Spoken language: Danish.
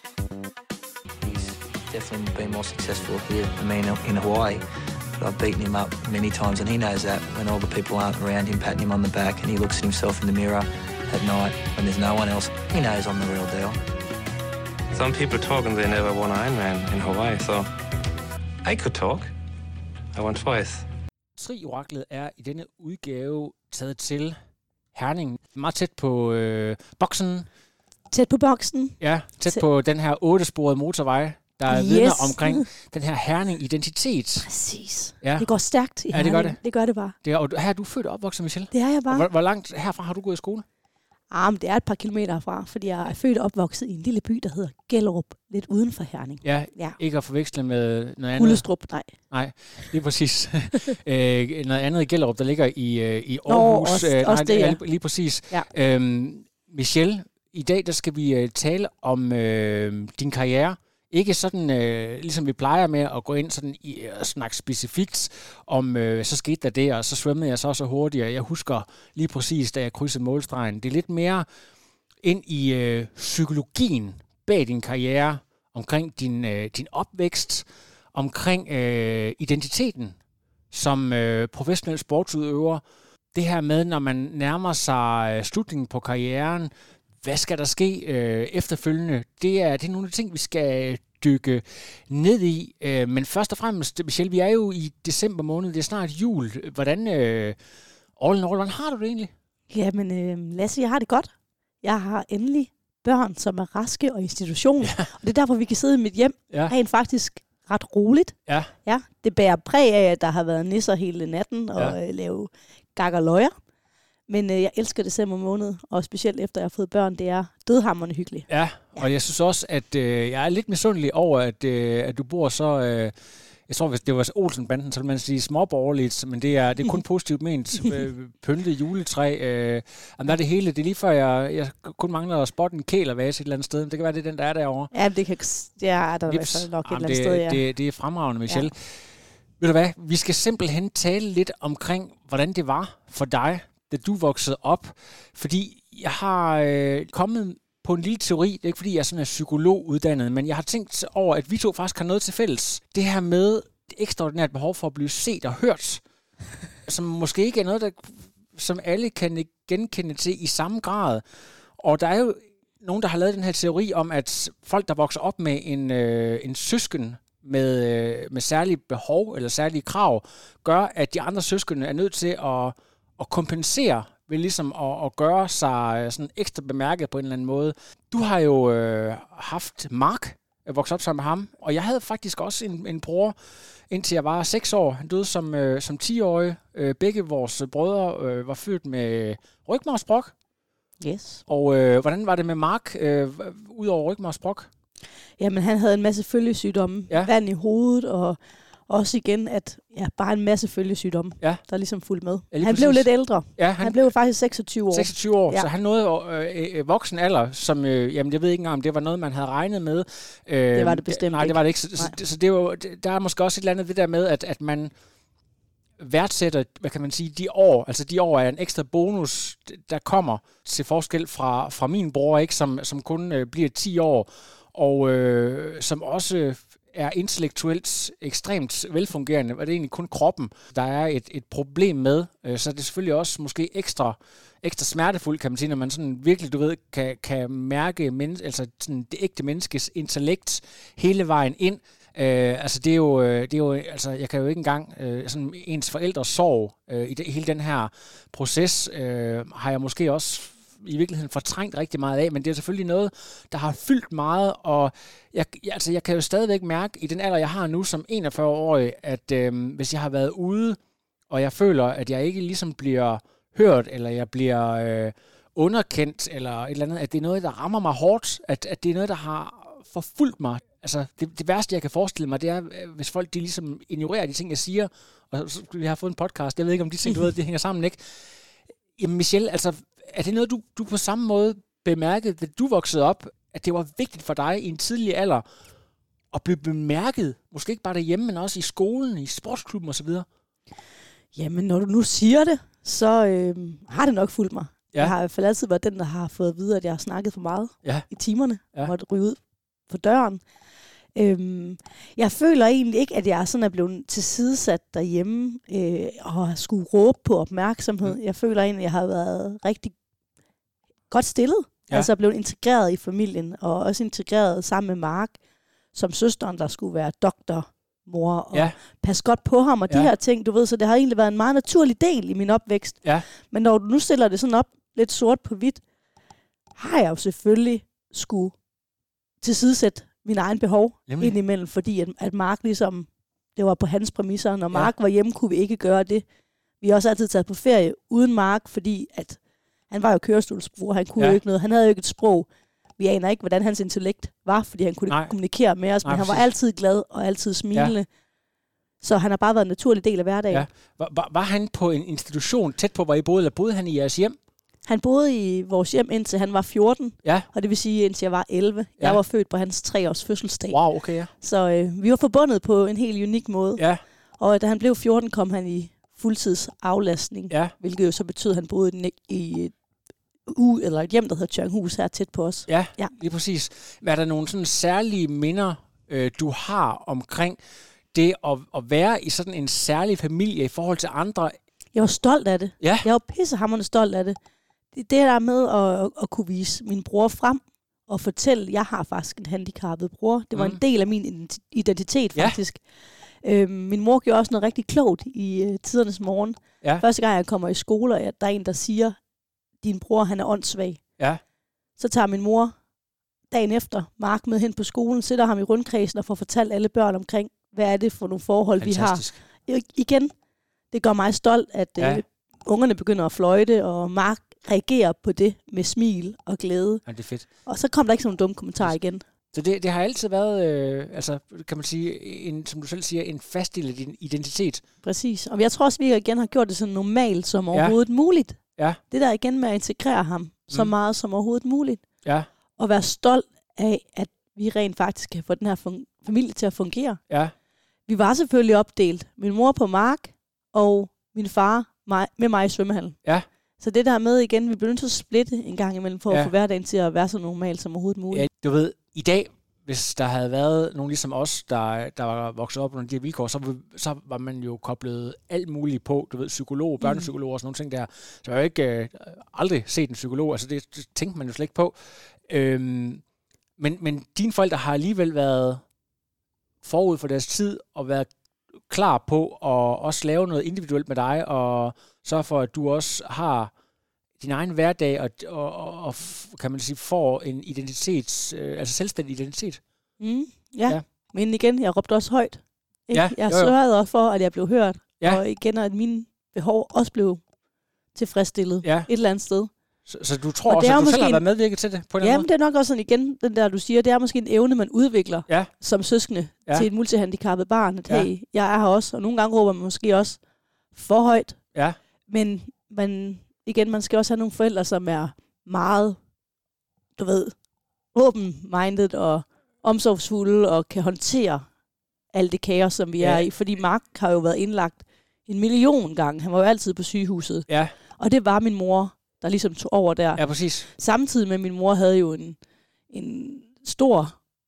He's definitely been more successful here than me in, in Hawaii. But I've beaten him up many times, and he knows that when all the people aren't around him patting him on the back and he looks at himself in the mirror at night when there's no one else, he knows I'm the real deal. Some people talk and they never won Ironman in Hawaii, so I could talk. I won twice. Tri-oraklet er i denne udgave taget til Herning. Meget tæt på øh, boksen. Tæt på boksen. Ja, tæt Tæt- på den her ottesporede motorvej, der er Yes. vidner omkring den her Herning-identitet. Præcis. Ja. Det går stærkt i Ja, det gør Herning. det. Det gør det bare. Det er, og her er du født og opvokset, Michelle. Det er jeg Og bare. hvor, hvor langt herfra har du gået i skole? Ah, men det er et par kilometer herfra, fordi jeg er født og opvokset i en lille by, der hedder Gellerup, lidt uden for Herning. Ja, Ja. ikke at forveksle med noget andet. Hullestrup, nej. Nej, det er præcis. øh, noget andet i Gellerup, der ligger i, øh, i Nå, Aarhus. også- øh, også det, ja. lige, lige præcis. Ja. Øhm, Michelle, i dag der skal vi øh, tale om øh, din karriere. Ikke sådan, øh, ligesom vi plejer med at gå ind sådan i øh, og snakke specifikt om, øh, så skete der det, og så svømmede jeg så så hurtigt, og jeg husker lige præcis, da jeg krydsede målstregen. Det er lidt mere ind i øh, psykologien bag din karriere, omkring din, øh, din opvækst, omkring øh, identiteten som øh, professionel sportsudøver. Det her med, når man nærmer sig øh, slutningen på karrieren, hvad skal der ske øh, efterfølgende? Det er, det er nogle af de ting, vi skal dykke ned i. Øh, men først og fremmest, Michelle, vi er jo i december måned, det er snart jul. Hvordan, øh, all in all, hvordan har du det egentlig? Jamen, øh, Lasse, jeg har det godt. Jeg har endelig børn, som er raske og i institution. Ja. Og det er derfor, vi kan sidde i mit hjem Ja. rent faktisk ret roligt. Ja. Ja, det bærer præg af, at der har været nisser hele natten og ja. øh, lave gak og løjer. Men øh, jeg elsker december måned, og specielt efter jeg har fået børn, det er dødhammerende hyggeligt. Ja, og jeg synes også, at øh, jeg er lidt misundelig over, at, øh, at du bor så... Øh, jeg tror, hvis det var Olsenbanden, så ville man sige småborgerligt, men det er, det er kun positivt ment. Øh, pyntet juletræ. Øh, jamen, der er det hele. Det er lige før, jeg, jeg kun mangler at spotte en kælervase et eller andet sted. Men det kan være, det er den, der er derovre. Ja, det, kan, er der fald nok et Jamen, eller andet det, sted, ja. det, det er fremragende, Michelle. Ja. Ved du hvad? Vi skal simpelthen tale lidt omkring, hvordan det var for dig, da du voksede op. Fordi jeg har øh, kommet på en lille teori. Det er ikke, fordi jeg er sådan en psykolog uddannet, men jeg har tænkt over, at vi to faktisk har noget til fælles. Det her med det ekstraordinært behov for at blive set og hørt, som måske ikke er noget, der, som alle kan genkende til i samme grad. Og der er jo nogen, der har lavet den her teori om, at folk, der vokser op med en, øh, en søsken med, øh, med særlige behov eller særlige krav, gør, at de andre søskende er nødt til at, at kompensere ved ligesom at, at gøre sig øh, sådan ekstra bemærket på en eller anden måde. Du har jo øh, haft Mark, jeg voksede op sammen med ham, og jeg havde faktisk også en, en bror, indtil jeg var 6 år. Han døde som, øh, som 10-årig. Øh, begge vores brødre øh, var født med rygmarvsbrok. Yes. Og øh, hvordan var det med Mark, øh, ud over rygmarvsbrok? Jamen, han havde en masse følgesygdomme. Ja. Vand i hovedet, og også igen, at ja, bare en masse følgesygdomme, Ja. der ligesom fulgte med. Ja, han blev lidt ældre. Ja, Han, han, blev faktisk 26 år. 26 år, ja. Så han nåede øh, øh, voksen alder, som, øh, jamen jeg ved ikke engang, om det var noget, man havde regnet med. Øh, Det var det bestemt Nej, det var det ikke. Så, så, Nej. så det var, der er måske også et eller andet det der med, at, at man værdsætter, hvad kan man sige, de år, altså de år er en ekstra bonus, der kommer til forskel fra, fra min bror, ikke, som, som kun øh, bliver 10 år, og øh, som også er intellektuelt ekstremt velfungerende, og det er egentlig kun kroppen, der er et, et problem med. Øh, så er det selvfølgelig også måske ekstra, ekstra smertefuldt, kan man sige, når man sådan virkelig, du ved, kan, kan mærke men, altså sådan det ægte menneskes intellekt hele vejen ind. Øh, altså det er jo, øh, det er jo, altså jeg kan jo ikke engang, øh, sådan ens forældres sorg øh, i det, hele den her proces, øh, har jeg måske også i virkeligheden fortrængt rigtig meget af, men det er selvfølgelig noget, der har fyldt meget, og jeg, jeg, altså jeg kan jo stadigvæk mærke i den alder, jeg har nu som 41-årig, at øh, hvis jeg har været ude, og jeg føler, at jeg ikke ligesom bliver hørt, eller jeg bliver øh, underkendt, eller et eller andet, at det er noget, der rammer mig hårdt, at, at det er noget, der har forfulgt mig. Altså, det, det værste, jeg kan forestille mig, det er, øh, hvis folk de ligesom ignorerer de ting, jeg siger, og så, vi har fået en podcast, jeg ved ikke, om de ting, du ved, det hænger sammen, ikke? Jamen, Michelle, altså, er det noget, du, du på samme måde bemærkede, da du voksede op, at det var vigtigt for dig i en tidlig alder at blive bemærket, måske ikke bare derhjemme, men også i skolen, i sportsklubben osv.? Jamen, når du nu siger det, så øh, har det nok fulgt mig. Ja. Jeg har i hvert fald altid været den, der har fået at vide, at jeg har snakket for meget Ja. i timerne. Ja. Måtte ryge ud for døren. Øhm, jeg føler egentlig ikke, at jeg sådan er blevet tilsidesat derhjemme øh, og har skulle råbe på opmærksomhed. Mm. Jeg føler egentlig, at jeg har været rigtig godt stillet. Ja. Altså blevet integreret i familien, og også integreret sammen med Mark, som søsteren, der skulle være doktor, mor, og Ja. passe godt på ham, og Ja. de her ting, du ved, så det har egentlig været en meget naturlig del i min opvækst. Ja. Men når du nu stiller det sådan op, lidt sort på hvidt, har jeg jo selvfølgelig skulle tilsidesætte min egen behov Nemlig. indimellem, fordi at, at Mark ligesom, det var på hans præmisser. Når Ja. Mark var hjemme, kunne vi ikke gøre det. Vi har også altid taget på ferie uden Mark, fordi at han var jo kørestolsbruger, han kunne Ja. ja. jo ikke noget, han havde jo ikke et sprog. Vi aner ikke, hvordan hans intellekt var, fordi han kunne Nej. ikke kommunikere med os, Nej, men han var præcis. altid glad og altid smilende. Ja. Så han har bare været en naturlig del af hverdagen. Ja. Ja. Var, var, var han på en institution tæt på, hvor I boede, eller boede han i jeres hjem? Han boede i vores hjem indtil han var 14, Ja. og det vil sige indtil jeg var 11. Ja. Jeg var født på hans treårs fødselsdag. Wow, okay, ja. Så øh, vi var forbundet på en helt unik måde. Ja, Og da han blev 14, kom han i fuldtids aflastning, ja, hvilket jo så betød, at han boede i, i et, u, eller et hjem, der hedder Tjørnhus, her tæt på os. ja, Ja. lige præcis. Men er der nogle sådan særlige minder, øh, du har omkring det at, at være i sådan en særlig familie i forhold til andre? Jeg var stolt af det. Ja, Jeg var pissehammerende stolt af det. Det, der med at, at, kunne vise min bror frem og fortælle, at jeg har faktisk en handicappet bror. Det var Mm. en del af min identi- identitet, Ja. faktisk. Øhm, min mor gjorde også noget rigtig klogt i øh, tidernes morgen. Ja. Første gang, jeg kommer i skole, og der er en, der siger, din bror han er åndssvag. ja, Så tager min mor dagen efter Mark med hen på skolen, sætter ham i rundkredsen og får fortalt alle børn omkring, hvad er det for nogle forhold, vi har. fantastisk. I- Igen, det gør mig stolt, at Ja. ja. øh, ungerne begynder at fløjte, og Mark reagerer på det med smil og glæde. Ja, det er fedt. Og så kom der ikke sådan nogle dumme kommentarer igen. Så det, det har altid været, øh, altså kan man sige, en, som du selv siger, en fast del af din identitet. Præcis. Og jeg tror også, vi igen har gjort det så normalt som Ja. overhovedet muligt. Ja. Det der igen med at integrere ham så Mm. meget som overhovedet muligt. Ja, Og være stolt af, at vi rent faktisk kan få den her fun- familie til at fungere. ja, Vi var selvfølgelig opdelt. Min mor på Mark, og min far mig, med mig i svømmehallen. Ja. Så det der med igen, vi bliver nødt til at splitte en gang imellem, for Ja. at få hverdagen til at være så normal som overhovedet muligt. ja. Du ved, i dag, hvis der havde været nogen ligesom os, der, der var vokset op under de her vilkår, så, så var man jo koblet alt muligt på, du ved, psykolog, børnepsykolog og sådan nogle ting der. Så jeg har jo ikke øh, aldrig set en psykolog, altså det, det tænkte man jo slet ikke på. Øhm, men, men dine forældre har alligevel været forud for deres tid og været klar på at også lave noget individuelt med dig og sørge for, at du også har din egen hverdag og, og, og, og kan man sige, får en identitet, øh, altså selvstændig identitet. Mm, ja. Ja. ja. Men igen, jeg råbte også højt. Ikke? Ja, jeg jo, jo. sørgede også for, at jeg blev hørt. Ja. Og igen, at mine behov også blev tilfredsstillet Ja. et eller andet sted. Så, så du tror Og også, at du måske selv har været medvirket til det på en Jamen, anden det er nok også sådan igen, den der, du siger, det er måske en evne, man udvikler Ja. som søskende Ja. ja. til et multihandicappet barn. At Ja. hey, jeg er her også, og nogle gange råber man måske også for højt. Ja. Men man, igen, man skal også have nogle forældre, som er meget, du ved, open-minded og omsorgsfulde og kan håndtere alt det kaos, som vi Ja. er i. Fordi Mark har jo været indlagt en million gange. Han var jo altid på sygehuset. Ja, Og det var min mor, der ligesom tog over der. ja, præcis. Samtidig med, at min mor havde jo en, en stor